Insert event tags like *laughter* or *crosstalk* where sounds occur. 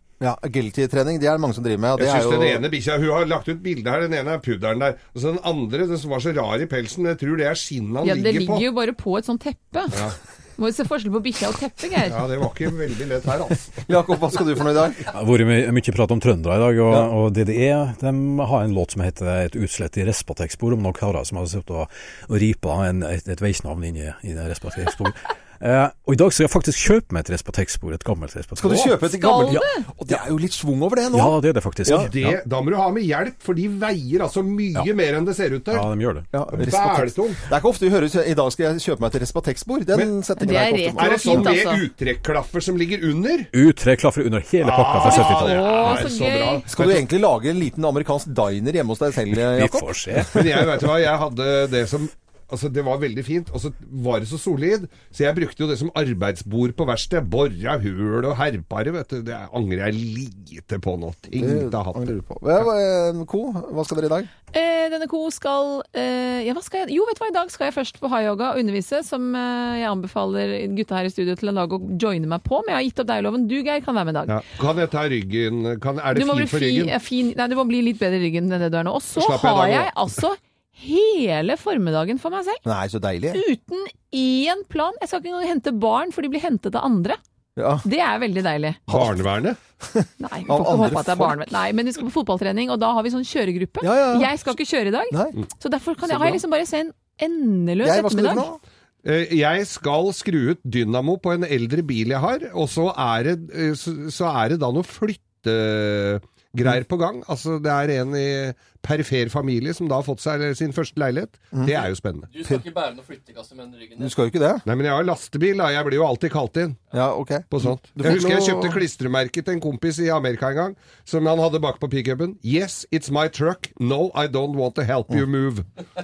Ja, Agility-trening, det er det mange som driver med. Og det Jeg er syns jo den ene bikkja Hun har lagt ut bilde her. Den ene er puddelen der. Og så den andre, den som var så rar i pelsen, jeg tror det er skinnet han Ja, det ligger på. ligger jo bare på et sånt teppe. Må jo se forskjell på bikkja og teppet, Geir. Ja, det var ikke veldig lett her, altså. *laughs* Jakob, hva skal du for noe i dag? Det har vært mye- mye prat om trøndere i dag, og, og DDE de har en låt som heter 'Et utslett i Respatex-spor', om noen karer som har sittet og, og ripa en, et, et veisnavn inn i, i *laughs* det Respatex-sporet. eh, og i dag skal jeg faktisk kjøpe meg et Respatex-spor, et gammelt Skal du Respatex-spor. kjøpe et Skal gammelt du? Og det er jo litt schwung over det nå. Ja, det er det faktisk. Ja, Det, Da må du ha med hjelp, for de veier altså mye mer enn det ser ut til. Ja, de gjør det. Ja, Bæltung. Respatex. Det er ikke ofte vi hører I dag skal jeg kjøpe meg et Respatex-bord. Den Men- setningen Det er er ikke ofte retro. man- Er det sånn fint, med altså. uttrekklaffer som ligger under? U3 klaffer under hele pakka Ah, fra Å, 70-tallet. det er så så gøy. bra. Skal du egentlig lage en liten amerikansk diner hjemme hos deg selv, Vi Jakob? får se. Men jeg vet du hva, jeg hadde det som Altså, det var veldig fint, og så var det så solid. Så jeg brukte jo det som arbeidsbord på verksted. Borra hull og herpare, vet du. Det angrer jeg lite på nå. Ting det har hatt. Angrer du på. Hva- hva- Ko, hva skal dere i dag? Eh, denne ko skal eh, ja, hva skal jeg? Jo, vet du hva, i dag skal jeg først på high-yoga og undervise, som eh, jeg anbefaler gutta her i studio til en dag å joine meg på, men jeg har gitt opp deg-loven. Du, Geir, kan være med i dag. Ja. Kan jeg ta ryggen kan, Er Du det må, bli fint for fi, ryggen? ja, fin, nei, du må bli litt bedre i ryggen enn det du er nå. Og så Slapp jeg har i dag, jeg altså hele formiddagen for meg selv. Nei, så deilig. Uten én plan. Jeg skal ikke engang hente barn, for de blir hentet av andre. Ja. Det er veldig deilig. Barnevernet? Nei, vi får ikke andre håpe at det er barn. Nei, men vi skal på fotballtrening, og da har vi sånn kjøregruppe. Ja, ja, ja. Jeg skal ikke kjøre i dag, Mm. Nei. så derfor kan jeg, har jeg liksom bare se en endeløs Jeg, hva skal du for ettermiddag. noe? Eh, Jeg skal skru ut dynamo på en eldre bil jeg har, og så er det, eh, så så er det da noe flyttegreier på gang. Altså, det er en i perifer familie som da har fått seg sin første leilighet. Mm. Det er jo spennende. Du skal ikke bære noen flyttekasse med den ryggen. Du skal jo ikke det? Nei, men jeg har lastebil, da. Jeg blir jo alltid kalt inn Ja, ok. på sånt. Du Jeg får husker ikke jeg noe- kjøpte klistremerket til en kompis i Amerika en gang, som han hadde bak på pickupen. Yes, it's my truck. No, I don't want to help you move.